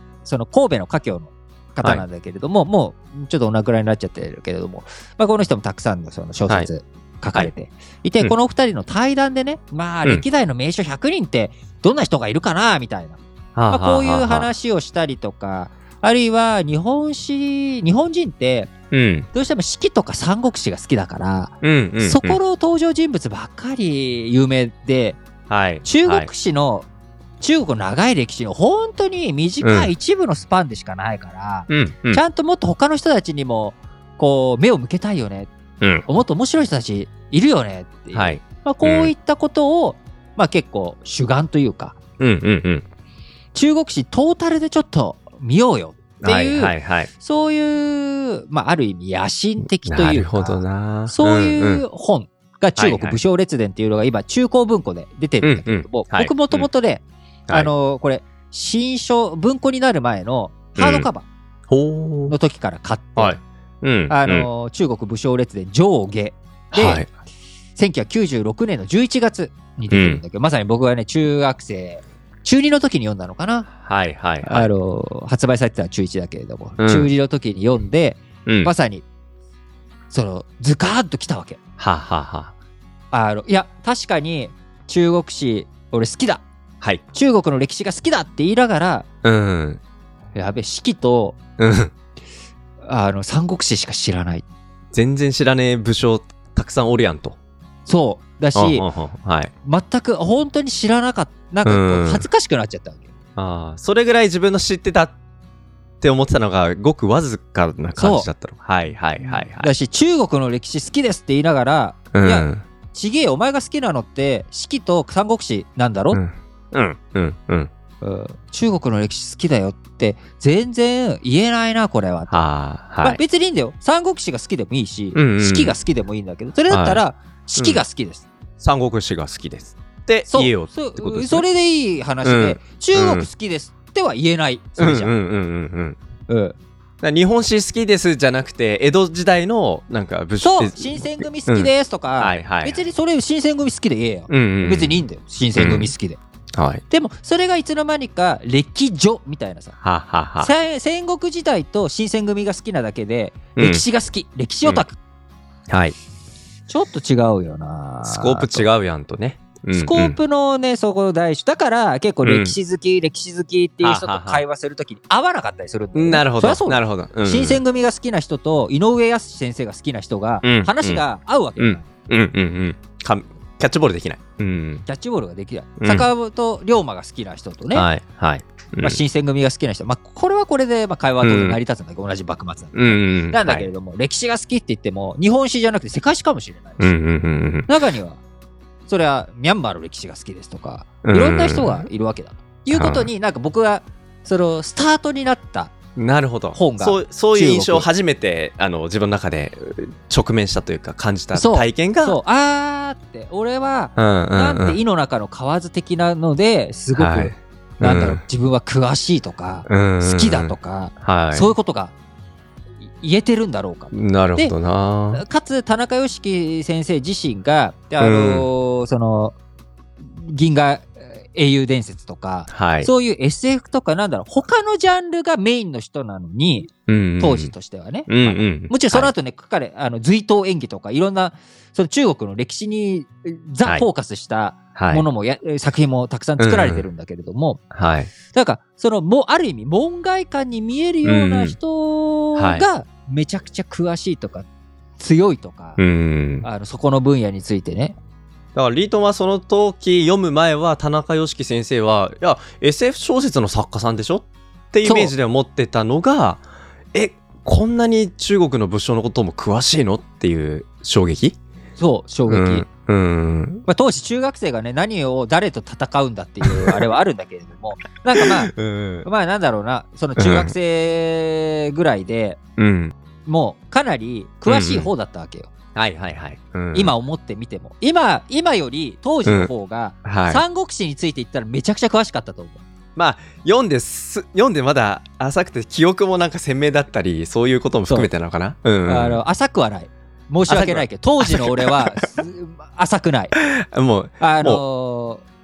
その神戸の家境の方なんだけれども、もうちょっとお亡くなりになっちゃってるけれども、まあ、この人もたくさんのその小説書かれていて、うんこのお二人の対談でね、まあ、うん歴代の名所100人ってどんな人がいるかなみたいな、ままあ、こういう。話をしたりとか、あるいは日本史日本人ってうん。どうしても四季とか三国志が好きだから、うんうん、うん。そこの登場人物ばっかり有名ではい。中はい国史の、中国の長い歴史の本当に短い一部のスパンでしかないから、うん、うんち。ゃんともっと他の人たちにもこう目を向けたいよねうん。もっと面白い人たちいるよねっていう、はい。まあ、こういったことを、まあ、結構主眼というかうんうんうん。中国史トータルでちょっと見ようよって、はいいうはいはい。そういう、まあ、ある意味野心的というかなるほどな。そううんいうう本が中はいは国い武将列伝っていうのが今中高文庫で出てるんだけれどもうんうんはい僕もともとねはいあのこれ新書文庫になる前のハードカバーほの時から買って、う。はい。うん。あの中国武将列伝上下うで、ん、はい。 1996年の11月に出てるんだけど、まさに僕がね中学生中2の時に読んだのかな、はいはいはあい。の発売されてたのは中1だけれども、うん中2の時に読んでうん。まはさにそのズカーンときたわけはは。あのいや確かに中国史俺好きだはい。中国の歴史が好きだって言いながらうん。やべ四季とうん。あの三国志しか知らない全然知らねえ武将たくさんおるやんと。そうだしうんうんうんはい。全く本当に知らなかったなんかこううん恥ずかしくなっちゃったわけ、ああ、それぐらい自分の知ってたって思ってたのが、ごくわずかな感じだったの。はいはいはいはだい。し中国の歴史好きですって言いながらういやん。ちげえよお前が好きなのって四季と三国志なんだろ、うん。うん。うん。うん。うん中国の歴史好きだよって全然言えないなこれはああ、まはあ、い。別にいいんだよ三国志が好きでもいいし、うんうんうん四季が好きでもいいんだけどそれだったら四季が好きです、三国志が好きです。ってそう言えよってそことですね。うそれでいい話で、うん中国好きですっては言えないそれじゃん、ううんんうんうんうんうん。だから日本史好きですじゃなくて江戸時代のなんか武将そっうて新選組好きですとうんか、はいはい別にそれ新選組好きで言えよ、うんうんうん別にいいんだよ新選組好きで、はいでもそれがいつの間にか歴女みたいなさははは戦戦国時代と新選組が好きなだけで、うん歴史が好き歴史オタク、はいちょっと違うよなスコープ違うやんとねうんうんスコープのね、そこ大主だから結構歴史好き、歴史好きっていう人とははは会話するときに合わなかったりするんだよねなるほそりどゃそうだなるほどうんうん新選組が好きな人と井上康先生が好きな人がうん話が合うわけじゃない、うんうんうんかキャッチボールできない。うん。キャッチボールができないうん坂本龍馬が好きな人とね、はい。はい。うんまあ、新選組が好きな人、まあ、これはこれでまあ会話は当然成り立つんだけど、同じ幕末なんだうんうん。なんだけれど。ども、歴史が好きって言っても日本史じゃなくて世界史かもしれないし、うんうんうん中にはそれはミャンマーの歴史が好きですとかうんいろんな人がいるわけだと、いうことになんか僕がそのスタートになったうん。なるほど。本がそうそういう印象を中初めてあの自分の中で直面したというか感じたそう体験が。そうあーって俺はうんうんうん。なんて井の中の蛙的なのですごく、はいなんだろう、うん自分は詳しいとか、好好きだと。か、はい。そういうことがい言えてるんだろうかなるほどな。かつ田中良樹先生自身がであのーその銀河えー英雄伝説とか、はい。そういう SF とかなんだろう他のジャンルがメインの人なのにうんうん当時。としてはね、うんうん。もちろんそのはい後ね、彼あの随頭演技とかいろんなその中国の歴史にえーはザ・いフォーカスしたはいものもや、えー作品もたくさん作られてるんだけれども、はい。なんかそのもうある意味門外漢に見えるような人うんはいがめちゃくちゃ詳しいとか強いとか、うん。だかあのそこの分野についてねらリートンはその時読む前は田中良樹先生は、いや、SF 小説の作家さんでしょってイメージで思ってたのが、え、こんなに中国の武将のことも詳しいのっていう衝撃そう衝撃、うんうん。まあ、当時中学生がね何を誰と戦うんだって いうあれはあるんだけれどもなんかまあうん。まあなんだろうなその中学生ぐらいでうん。もうかなり詳しい方だったわけよ、はいはいはい。うん、今思ってみても今今より当時の方がはい、三国志について言ったらめちゃくちゃ詳しかったと思う読んです読んでまだ浅くて記憶もなんか鮮明だったりそういうことも含めてなのかなうんあの浅くはない。申し訳ないけど、当時の俺はす浅くない。もう、あの